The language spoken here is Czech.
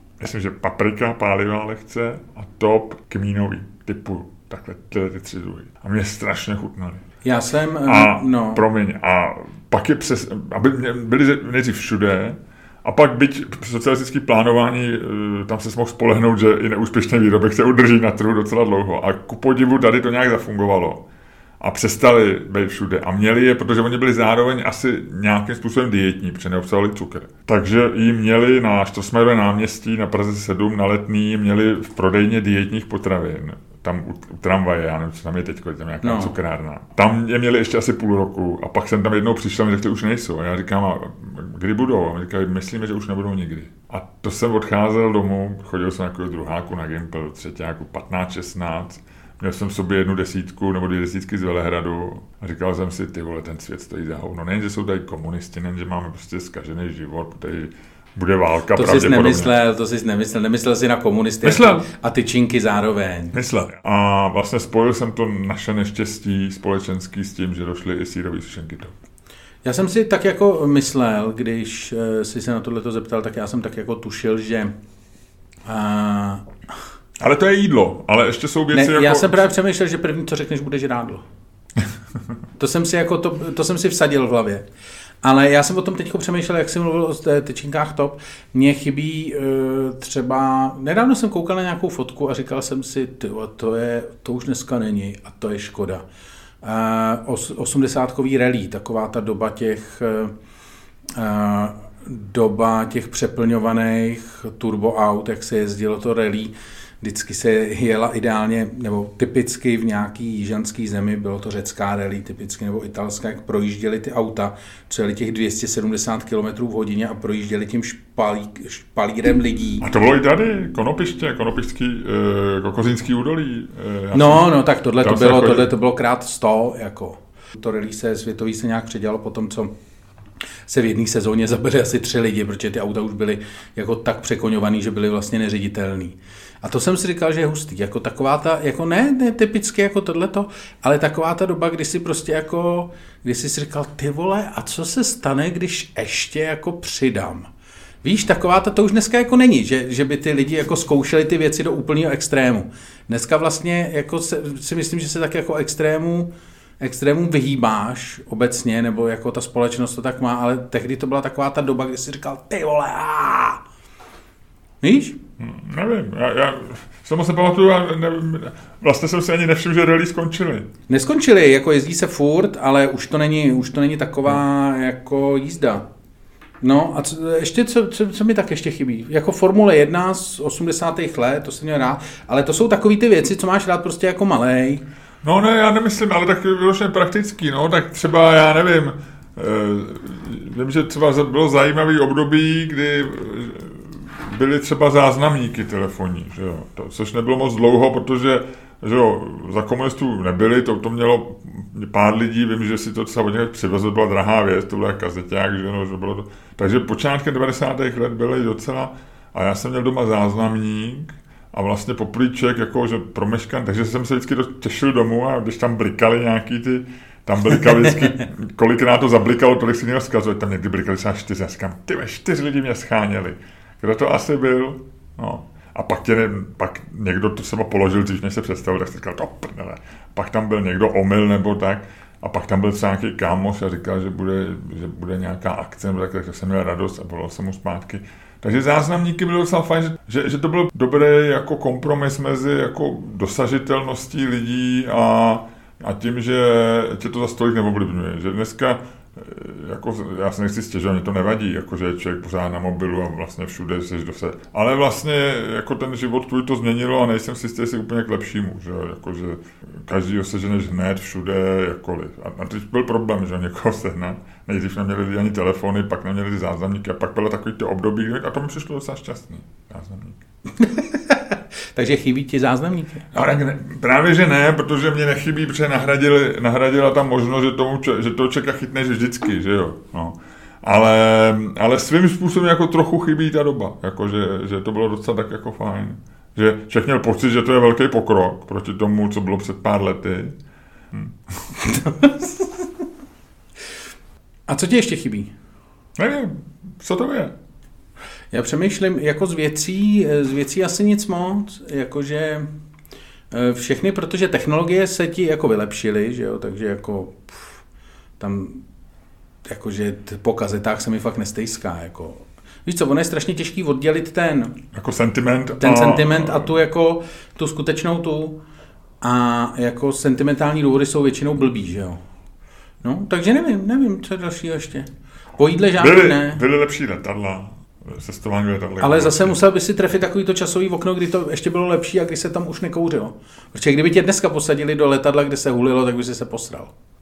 myslím, že paprika pálivá lehce a top kmínový, typu takhle tyhle ty tři druhy. A mě strašně chutnaly. Já jsem, A, no. promiň, a pak je přes, aby byli nejdřív všude, a pak byť socialistický plánování, eh, tam se mohl spolehnout, že i neúspěšný výrobek se udrží na trhu docela dlouho. A ku podivu tady to nějak zafungovalo. A přestali být všude. A měli je, protože oni byli zároveň asi nějakým způsobem dietní, protože neobsahovali cukr. Takže ji měli na Štrosmajerové náměstí na Praze 7 na letný, měli v prodejně dietních potravin. Tam u, u tramvaje, já nevím, co tam je teď, je tam nějaká No. cukrárna. Tam je měli ještě asi půl roku a pak jsem tam jednou přišel a řekli, už nejsou. A já říkám, a kdy budou? A mi říkali, myslíme, že už nebudou nikdy. A to jsem odcházel domů, chodil jsem jako druháku na Gimpel, třetíku 15, 16. Měl jsem v sobě jednu desítku nebo dvě desítky z Velehradu a říkal jsem si, ty vole, ten svět stojí za hovno. Nejen, že jsou tady komunisti, nejen, že máme prostě zkažený život, tady bude válka To jsi nemyslel, to jsi nemyslel, nemyslel jsi na komunisty Myslel. a tyčinky zároveň. Myslel. A vlastně spojil jsem to naše neštěstí společenský s tím, že došly i sírový sušenky do. Já jsem si tak jako myslel, když eh, jsi se na tohleto zeptal, tak já jsem tak jako tušil, že a, Ale to je jídlo, ale ještě jsou věci ne, jako... já jsem právě přemýšlel, že první, co řekneš, bude žrádlo. to jsem si jako to, to jsem si vsadil v hlavě. Ale já jsem o tom teď přemýšlel, jak jsem mluvil o tyčinkách top. Mně chybí e, třeba, nedávno jsem koukal na nějakou fotku a říkal jsem si, to, je, to už dneska není a to je škoda. E, os, osmdesátkový rally, taková ta doba těch e, e, doba těch přeplňovaných turbo aut, jak se jezdilo to rally, vždycky se jela ideálně, nebo typicky v nějaký jižanský zemi, bylo to řecká rally typicky, nebo italská, jak projížděli ty auta, přijeli těch 270 km v hodině a projížděli tím špalí, špalírem lidí. A to bylo i tady, Konopiště, Konopišský, eh, Kokozínský údolí. Eh, No, jsem- no, tak tohle to bylo, chodí- tohle to bylo krát 100, jako. To rally se světový se nějak předělalo po tom, co se v jedné sezóně zabili asi tři lidi, protože ty auta už byly jako tak překoňovaný, že byly vlastně neředitelný. A to jsem si říkal, že je hustý. Jako taková ta, jako ne, ne typicky jako tohleto, ale taková ta doba, kdy si prostě jako, kdy jsi si říkal, ty vole, a co se stane, když ještě jako přidám? Víš, taková ta, to už dneska jako není, že, že by ty lidi jako zkoušeli ty věci do úplného extrému. Dneska vlastně jako se, si myslím, že se tak jako extrému, extrému vyhýbáš obecně, nebo jako ta společnost to tak má, ale tehdy to byla taková ta doba, kdy si říkal, ty vole, aaa. Víš? Nevím, já, já se moc nepamatuju, a ne, vlastně jsem si ani nevšiml, že rally skončily. Neskončili, jako jezdí se furt, ale už to není, už to není taková jako jízda. No a co, ještě co, co, co mi tak ještě chybí? Jako Formule 1 z 80. let, to jsem měl rád, ale to jsou takové ty věci, co máš rád prostě jako malej. No ne, já nemyslím, ale tak vyloženě praktický, no, tak třeba, já nevím, eh, vím, že třeba bylo zajímavý období, kdy byly třeba záznamníky telefonní, že jo, to, což nebylo moc dlouho, protože že jo, za komunistů nebyli, to, to mělo pár lidí, vím, že si to třeba od něj přivezl, byla drahá věc, to byla kazeťák, že, no, že bylo to, takže počátkem 90. let byly docela, a já jsem měl doma záznamník, a vlastně poplíček, jako, že promeškan, takže jsem se vždycky těšil domů a když tam blikali nějaký ty, tam blikali vždycky, kolikrát to zablikalo, tolik si měl vzkazovat, tam někdy blikali třeba čtyři, já říkám, ty čtyři lidi mě scháněli. Kdo to asi byl? No. A pak, tě, pak někdo to třeba položil, když se představil, tak si říkal, to prdele. Pak tam byl někdo omyl nebo tak, a pak tam byl třeba nějaký kámoš a říkal, že bude, že bude nějaká akce, nebo tak, takže jsem měl radost a volal jsem mu zpátky. Takže záznamníky byly docela fajn, že, že, že to byl dobrý jako kompromis mezi jako dosažitelností lidí a, a tím, že tě to za stolik neovlivňuje. Že dneska jako, já se nechci stěžovat, mě to nevadí, jako, že je člověk pořád na mobilu a vlastně všude jsi do se. Ale vlastně jako ten život tvůj to změnilo a nejsem si jistý, jestli úplně k lepšímu, že, jako, že každý seženeš hned, všude, jakkoliv. A, a teď byl problém, že někoho sehnat. Nejdřív neměli lidi ani telefony, pak neměli záznamníky a pak bylo takový to období, a to mi přišlo docela šťastný, záznamník. Takže chybí ti záznamníky. No, tak ne, právě, že ne, protože mě nechybí, protože nahradili, nahradila ta možnost, že, tomu, že toho čeka chytneš vždycky, že jo. No. Ale, ale svým způsobem jako trochu chybí ta doba, jako že, že to bylo docela tak jako fajn. Že člověk měl pocit, že to je velký pokrok proti tomu, co bylo před pár lety. A co ti ještě chybí? Nevím, co to je. Já přemýšlím, jako z věcí, z věcí asi nic moc, jakože Eh, všechny, protože technologie se ti jako vylepšily, že jo, takže jako pff, tam jakože po kazetách se mi fakt nestejská, jako Víš co, ono je strašně těžký oddělit ten... Jako sentiment. Ten a... sentiment a tu jako, tu skutečnou tu. A jako sentimentální důvody jsou většinou blbý, že jo. No, takže nevím, nevím, co je dalšího ještě. Po jídle žádný byly, ne. Byly lepší letadla, cestování letadla. Ale zase musel by si trefit takovýto časový okno, kdy to ještě bylo lepší a kdy se tam už nekouřilo. Protože kdyby tě dneska posadili do letadla, kde se hulilo, tak by si se posral.